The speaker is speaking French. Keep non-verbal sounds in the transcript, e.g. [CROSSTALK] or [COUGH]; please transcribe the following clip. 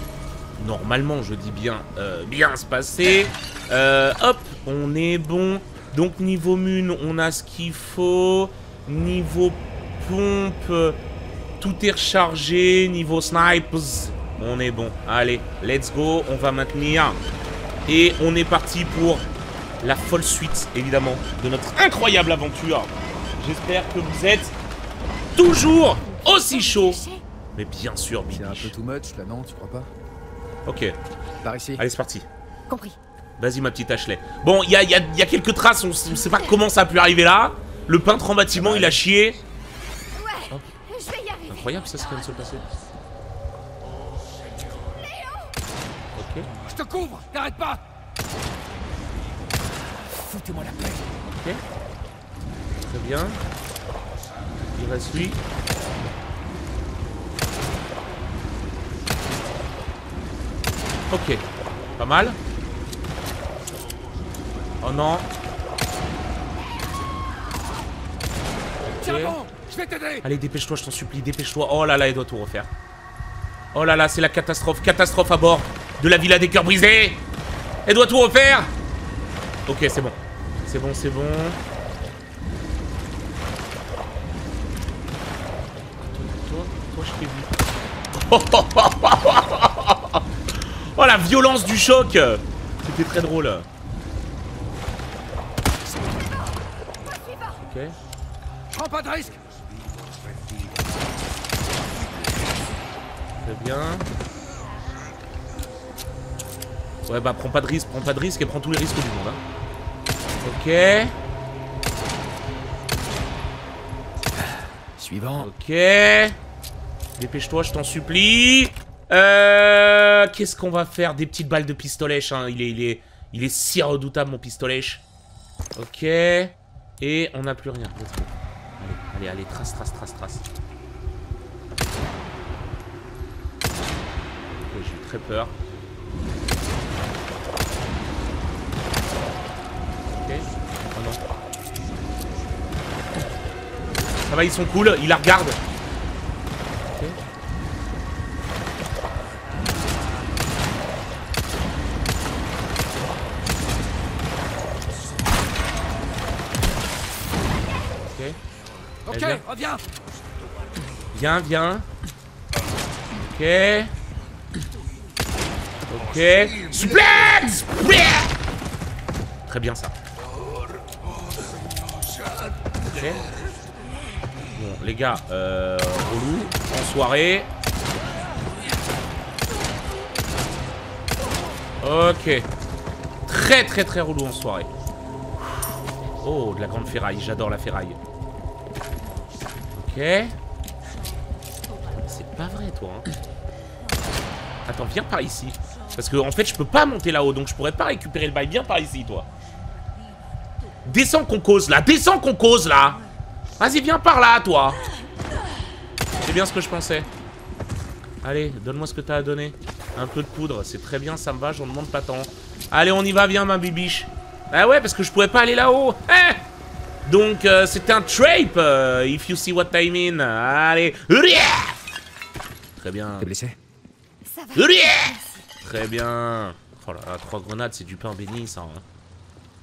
normalement je dis bien, euh, bien se passer. Euh, hop, on est bon. Donc niveau mune, on a ce qu'il faut. Niveau pompe, tout est rechargé. Niveau snipes, on est bon. Allez, let's go, on va maintenir. Et on est parti pour la folle suite, évidemment, de notre incroyable aventure. J'espère que vous êtes toujours aussi chaud. Mais bien sûr, C'est un peu too much là, non Tu crois pas? Ok, Par ici. allez, c'est parti. Compris. Vas-y, ma petite Ashley. Bon, il y a, y a- y a quelques traces, on, on sait pas comment ça a pu arriver là. Le peintre en bâtiment, il a chié. Ouais, je vais y arriver. Incroyable, ça, ce qui vient de se passer. Ok, Je te couvre pas Foutez-moi la paix ok. Très bien. Il reste lui. Ok, pas mal. Oh non. Tiens Ok. bon Je vais t'aider Allez, dépêche-toi, je t'en supplie, dépêche-toi. Oh là là, elle doit tout refaire. Oh là là, c'est la catastrophe. Catastrophe à bord de la villa des cœurs brisés. Elle doit tout refaire. Ok, c'est bon. C'est bon, c'est bon. Je t'ai. [LAUGHS] Oh la violence du choc C'était très drôle. Ok. Prends pas de risque Très bien. Ouais, bah prends pas de risque, prends pas de risque et prends tous les risques du monde. Hein. Ok, Suivant. ok. Dépêche-toi, je t'en supplie. Euh, qu'est-ce qu'on va faire? Des petites balles de pistolet, hein. Il est, il est, il est si redoutable mon pistolet. Ok. Et on n'a plus rien. Allez, allez, allez, trace, trace, trace, trace. Ok, j'ai eu très peur. Ok. Oh non. Ça va, ils sont cool. Ils la regardent. Viens, viens. Ok. Ok. Suplex Très bien ça. Ok. Bon, les gars, euh, relou, en soirée. Ok. Très très très relou en soirée. Oh, de la grande ferraille, j'adore la ferraille. Ok. Pas vrai, toi. hein. Attends, viens par ici. Parce que, en fait, je peux pas monter là-haut, donc je pourrais pas récupérer le bail. Viens par ici, toi. Descends qu'on cause, là. Descends qu'on cause, là. Vas-y, viens par là, toi. C'est bien ce que je pensais. Allez, donne-moi ce que t'as à donner. Un peu de poudre, c'est très bien, ça me va, j'en demande pas tant. Allez, on y va, viens, ma bibiche. Ah ouais, parce que je pouvais pas aller là-haut. Hein donc, euh, c'est un trape, euh, if you see what I mean. Allez. Très bien. T'es blessé Ça va. Très bien. Oh là là, trois grenades, c'est du pain béni, ça. hein.